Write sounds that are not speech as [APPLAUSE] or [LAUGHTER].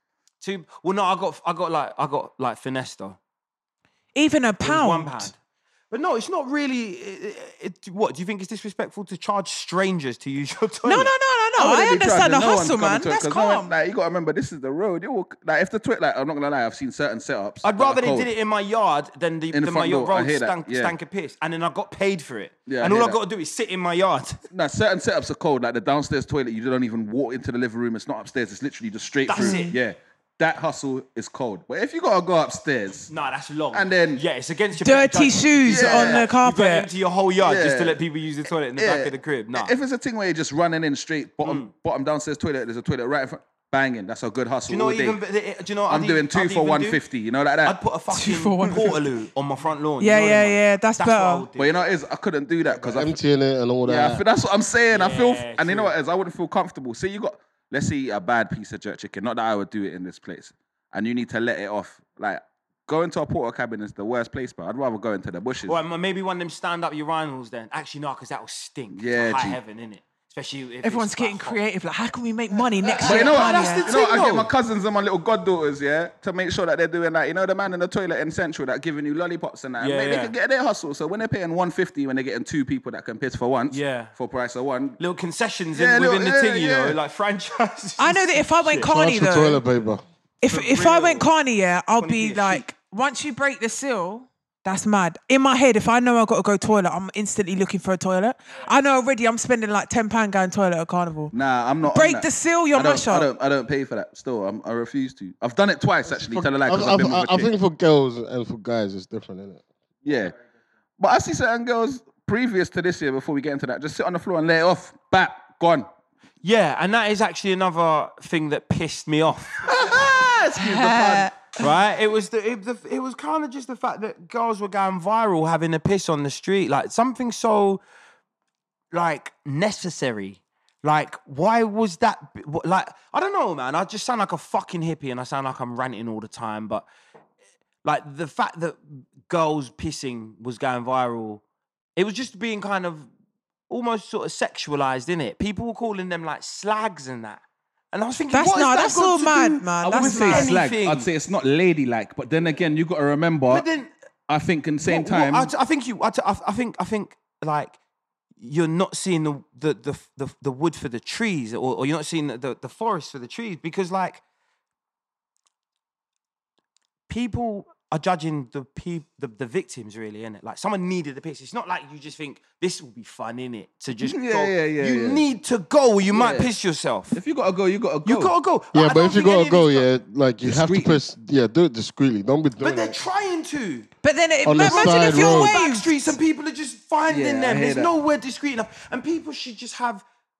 Two. Well, no, I got, I got like, I got like finesse though. even a It was pound. One pound. But no, it's not really. It, it, what do you think? It's disrespectful to charge strangers to use your toilet? No, no, no, no, no, wouldn't I be understand charging the one hustle, coming man. to it, That's 'cause no one- calm. like you gotta remember, this is the road. You walk like if the twit like I'm not gonna lie, I've seen certain setups. I'd rather they did it in my yard than, the, In the than my front yard door, I road hear that, stank, yeah. stank of piss. And then I got paid for it. Yeah, I and all hear I that. got to do is sit in my yard. [LAUGHS] No, certain setups are cold. Like the downstairs toilet, you don't even walk into the living room. It's not upstairs. It's literally just straight That's through. it. Yeah, that hustle is cold. But if you gotta go upstairs, Nah, that's long. And then- yeah, it's against your better Dirty judgment. shoes Yeah. on the You You went carpet. into your whole yard just to Yeah. let people use the toilet in the back of the crib. Nah, Mm. If it's a thing where you're just running in straight bottom bottom downstairs toilet, there's a toilet right in front, banging. That's a good hustle. do you know all what day. even? but the- eh, Do you know what I'm I'd doing even- two I'd for even do? 150. You know like that. I'd [LAUGHS] put a fucking for 150. Waterloo on my front lawn. Yeah, you know yeah, them ones? yeah, that's what I better. would do. but you know what it is I couldn't do that because I Emptying it and all Yeah, I that. feel, that's what I'm saying. I feel, Yeah, and you know true. what? As I wouldn't feel comfortable. Say you got, let's say, you eat a bad piece of jerk chicken. Not that I would do it in this place, and you need to let it off. Like going to a porter cabin is the worst place, but I'd rather go into the bushes. Or m- maybe one of them stand up urinals then. Actually, no, because that'll stink. Yeah, It's high G. heaven, innit? Especially if it's "Oh, Everyone's quite getting hot. creative. Like, how can we make money next But year? you know what? Plan, that's yeah. the you know what? I get thing, my though. cousins and my little goddaughters, yeah, to make sure that they're doing that. You know, the man in the toilet in Central that giving you lollipops and that. Yeah, and they, yeah. they can get their hustle. So when they're paying 150, when they're getting two people that can piss for once, Yeah. for price of one, Little concessions Yeah, in, little- within the yeah, thing, you know, yeah. like [LAUGHS] franchises. I know that if I went Charge carny for though, toilet paper. if if I went real. carny, yeah, I'll Carny be is like, once you break the seal, that's mad. In my head, if I know I got to go toilet, I'm instantly looking for a toilet. I know already I'm spending like ten pound going toilet at carnival. Nah, I'm not. on Break that. the seal, you're I don't, mash I up. don't. I don't pay for that. Still, I'm, I refuse to. I've done it twice actually. Tell a lie, I, 'cause I've been I- with a I chick. think for girls and for guys, it's different, isn't it? Yeah, but I see certain girls previous to this year. Before we get into that, just sit on the floor and lay it off. [LAUGHS] Back gone. yeah, and that is actually another thing that pissed me off. Excuse the pun. right? It was the it, the, it was kind of just the fact that girls were going viral having a piss on the street, like something so like necessary. Like, why was that? b- wh- Like, I don't know, man. I just sound like a fucking hippie, and I sound like I'm ranting all the time. But like the fact that girls pissing was going viral, it was just being kind of almost sort of sexualized in it. People were calling them like slags and that. And I was thinking, That's what has no, that that's got all to mad, do man. with I That's wouldn't say mad. slag. anything? I'd say it's not ladylike. But then again, you got to remember. But then I think in the same Well, time, I, I think you. I, I think. I think like you're not seeing the the the the, the wood for the trees, or, or you're not seeing the, the the forest for the trees, because like people are judging the peop the, the victims really, innit? Like someone needed the piss. It's not like you just think this will be fun, innit? To just Yeah, go. yeah, yeah, you yeah. need to go, or you might Yeah. piss yourself. if you gotta go, you gotta go. You gotta go. I- Yeah, I but don't if you think any gotta of go, these yeah, like you have to Discreetly. press, yeah, do it discreetly. Don't be doing But they're it. trying to. But then it, On the imagine if side you're road. back waved. streets and people are just finding Yeah, I them. hear There's that. nowhere discreet enough. And people should just have,